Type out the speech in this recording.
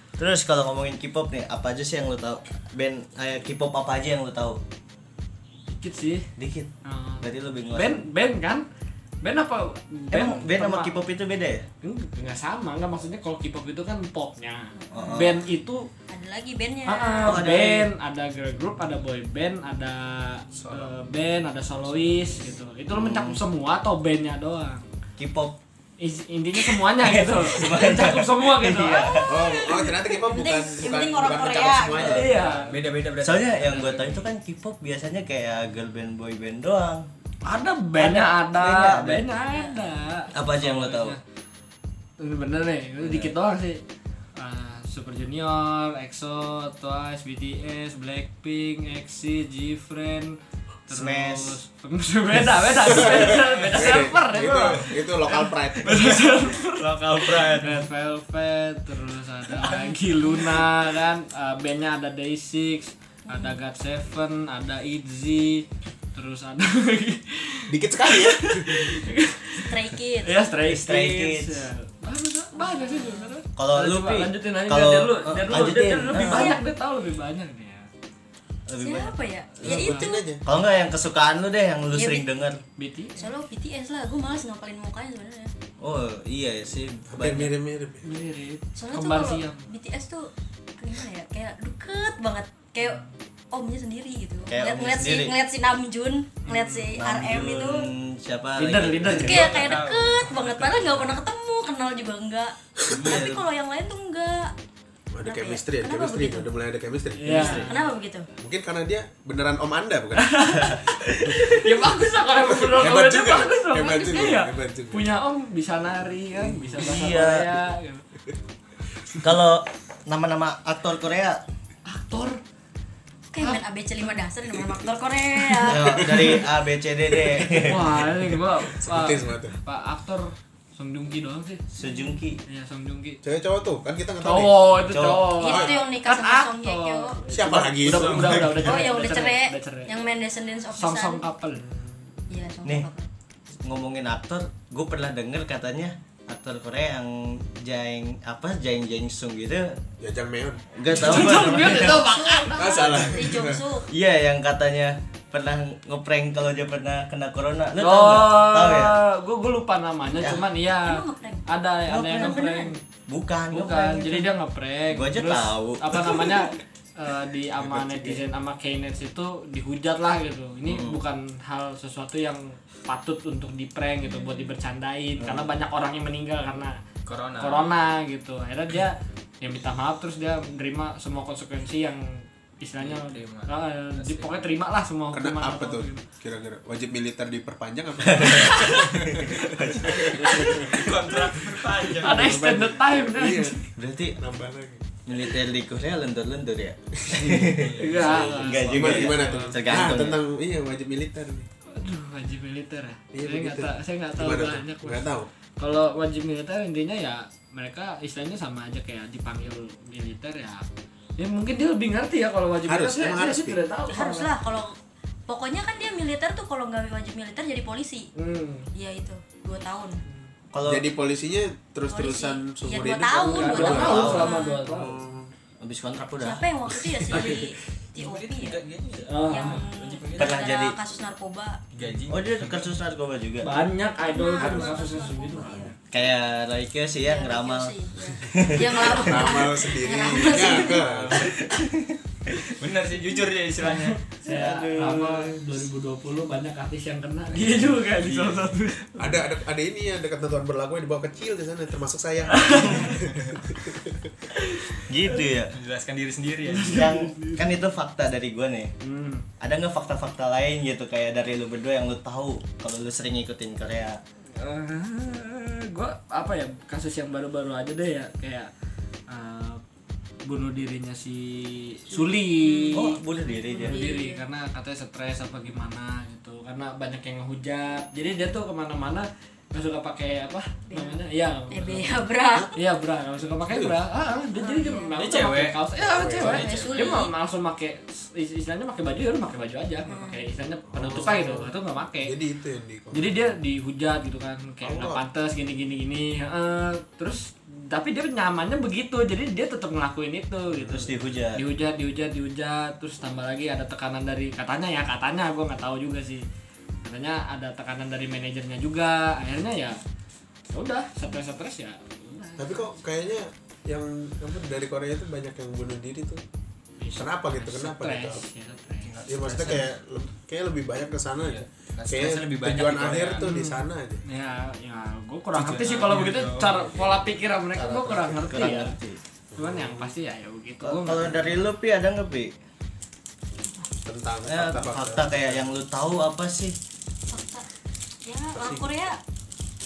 terus kalau ngomongin K-pop nih apa aja sih yang lu tahu band kayak K-pop apa aja yang lu tahu dikit sih dikit Hmm. berarti lu bingung band band kan band apa emang band sama tempat- K-pop itu beda ya Nggak, nggak sama nggak maksudnya kalau K-pop itu kan popnya Oh, oh. band itu Ada lagi bandnya. ah, ah, Oh, ada band ada girl group ada boy band ada Solo. eh, band ada solois gitu itu lo mencakup Hmm. semua atau bandnya doang K-pop Is- intinya semuanya gitu mencakup semua gitu Iya. Ah, oh oh ternyata K-pop Yang bukan penting- yang bukan penting bukan orang mencakup Korea semuanya iya beda beda berarti soalnya yang gue tahu itu kan K-pop biasanya kayak girl band boy band doang ada bandnya ada Bandnya ada. bandnya ada apa aja yang lo tahu Iya. Ini bener nih, itu Iya. dikit doang sih. Ah, Super Junior, EXO, Twice, BTS, Blackpink, EXID, GFriend, terus Smash. beda beda beda beda server ya. Beda. itu. Gitu. itu itu lokal pride lokal brand Red Velvet, terus ada lagi Luna kan, Ah, bandnya ada Day6, ada God Seven, ada ITZY, terus ada lagi dikit sekali ya Stray Kids. ya Stray Kids. Stray Kids. Ya. Bagus, bagus sih sebenarnya. kalau lu Coba Pi, lanjutin aja kalau biar dia dulu, Oh, eh, biar dulu, lanjutin dia- dia lebih Ah. Eh, banyak dia tahu lebih banyak nih ya. lebih banyak Siapa ya? Ya itu. Ini aja kalau nggak yang kesukaan lu deh yang lu Iya, sering Pi. denger BTS. Soalnya BTS lah, gue malas ngapalin mukanya sebenarnya. oh iya sih hampir banyak mirip mirip Mirip. Soalnya Kembar tuh kalau siam. BTS tuh gimana ya? Kayak deket banget. Kayak omnya sendiri gitu. Kayak omnya Ngeliat, ngeliat si sendiri. ngeliat si Namjoon, ngeliat si RM itu Namjoon, siapa Nah, Leader, lagi? leader. kayak kayak deket banget padahal nggak pernah ketemu kenal juga enggak tapi kalau yang lain tuh enggak ada Kenapa chemistry ya? ada Kenapa chemistry begitu? udah mulai ada chemistry Iya. kenapa begitu mungkin karena dia beneran om anda bukan Ya bagus lah kalau ngobrol Hebat sama dia juga, bagus lah. hebat bagus juga, dia. hebat juga. Punya om bisa nari kan, bisa bahasa Iya. Korea. gitu. kalau nama-nama aktor Korea Aktor kayak main ABC 5 dasar dengan aktor Korea ayo, ya, dari A B C D D Wah, ini gua Pak, seperti semata Pak aktor Song Joong Ki doang sih. Sejung Ki Iya, Song Joong Ki. cewek cowok tuh kan kita nggak tahu nih. Cowok itu Cowok. cowok. itu tuh yang nikah Kan sama Song Hye Kyo aktor. siapa lagi Udah, udah, udah, udah, oh yang udah cerai Udah cerai. yang main Descendants of the Song Song Sun couple. iya Song Nih. Song Kap. ngomongin aktor gue pernah denger katanya aktor Korea yang Jaeng apa Jaeng Jaeng Sung gitu jajang meon nggak tahu apa namanya. ah salah si Jong Soo iya yang katanya pernah ngeprank kalau dia pernah kena corona lu tau nggak tahu ya Oh, gue gue lupa namanya, cuman iya Emang ngeprank? ada ada yang Ngeprank ngeprank. bukan Bukan, ngeprank. gitu. jadi dia ngeprank. Gua aja Terus, tahu. Apa namanya? eh, di ama netizen ama Knets itu dihujat lah gitu. Ini Hmm. bukan hal sesuatu yang patut untuk diprank gitu, buat dibercandain Hmm. karena banyak orang yang meninggal karena Nah. corona corona gitu. Akhirnya dia yang minta maaf terus dia menerima semua konsekuensi yang istilahnya Terima. eh, di pokoknya terima lah semua karena hukuman apa atau gitu. tuh gimana. kira-kira wajib militer diperpanjang apa kontrak berpanjang Ada extended time dah. iya berarti nambah lagi militer di Korea lentur-lentur ya Enggak. Enggak juga Gimana, ya. gimana tuh? Tergantung Ah, ya. tentang iya wajib militer nih. Aduh, wajib militer ya. Iya, saya nggak begitu. tahu, saya nggak tahu Gimana tuh? banyak. Mas. Nggak tahu. Kalau wajib militer intinya ya mereka istilahnya sama aja kayak dipanggil militer ya. Ya mungkin dia lebih ngerti ya kalau wajib militer. Harus, Saya, emang saya harus, sih Pi. tidak tahu. haruslah kalau pokoknya kan dia militer tuh kalau nggak wajib militer jadi polisi Hmm. iya itu dua tahun kalau Jadi polisinya terus-terusan seumur Polisi. Ya, dua hidup. tahun, apa? Dua dua tahun, tahun. selama dua tahun. Oh. habis kontrak udah siapa yang waktu itu ya si Iya, TOP ya gitu Oh. Oh. Ah, yang Pernah gara-gara jadi- kasus narkoba gaji oh dia kasus narkoba juga banyak idol kan Nah, kasusnya narkoba, segitu. iya. kayak Raike sih ya ngeramal Iya, Dia ngelawan. Ramal sendiri. Ngeramal Ya, sendiri. kan. bener sih jujur ya istilahnya Saya lama 2020 banyak artis yang kena dia juga di salah satu. Ada ada ada ini ya, ada ketentuan berlaku yang di bawah kecil di sana termasuk saya. gitu ya menjelaskan diri sendiri ya yang kan itu fakta dari gua nih Hmm. ada nggak fakta-fakta lain gitu kayak dari lu berdua yang lu tahu kalau lu sering ngikutin Korea gue apa ya kasus yang baru-baru aja deh ya kayak eh, bunuh dirinya si Suli oh bunuh diri dia bunuh diri karena katanya stres apa gimana gitu karena banyak yang ngehujat jadi dia tuh kemana-mana nggak suka pakai apa namanya ya EBA Eh, bra. Iya bra, nggak suka pakai bra. Ah, ah, dia jadi dia malu Dia pakai cewek. kaos. Iya, dia cewek. Dia Dia sulit. mau langsung pakai is- istilahnya pakai baju, ya udah pakai baju aja, nggak pakai istilahnya penutupan gitu, atau nggak pakai. Jadi itu yang di Jadi dia dihujat gitu kan, kayak nggak Allah. pantas gini gini gini. Heeh. terus tapi dia nyamannya begitu, jadi dia tetap ngelakuin itu gitu. terus dihujat dihujat, dihujat, dihujat, terus tambah lagi ada tekanan dari katanya ya katanya, gue nggak tahu juga sih. Katanya ada tekanan dari manajernya juga, akhirnya ya ya udah stres-stres ya. udah. Tapi kok kayaknya yang apa dari Korea itu banyak yang bunuh diri tuh. Kenapa gitu? Kenapa Stres, gitu? ya, stres. Ya maksudnya kayak kayak lebih banyak ke sana aja. Nah, Kayak stresnya lebih banyak tujuan di Korea. akhir tuh di sana aja. ya ya gue kurang Tujuan ngerti sih Iya, kalau akhir begitu dong. cara pola pikiran mereka gue kurang ngerti kurang ya ngerti cuman yang pasti ya ya begitu kalau Gua kalau nggak- dari lu pi ada nggak pi Tentang Ya, fakta-fakta. fakta kayak yang lu tahu apa sih Fakta. Ya, orang Korea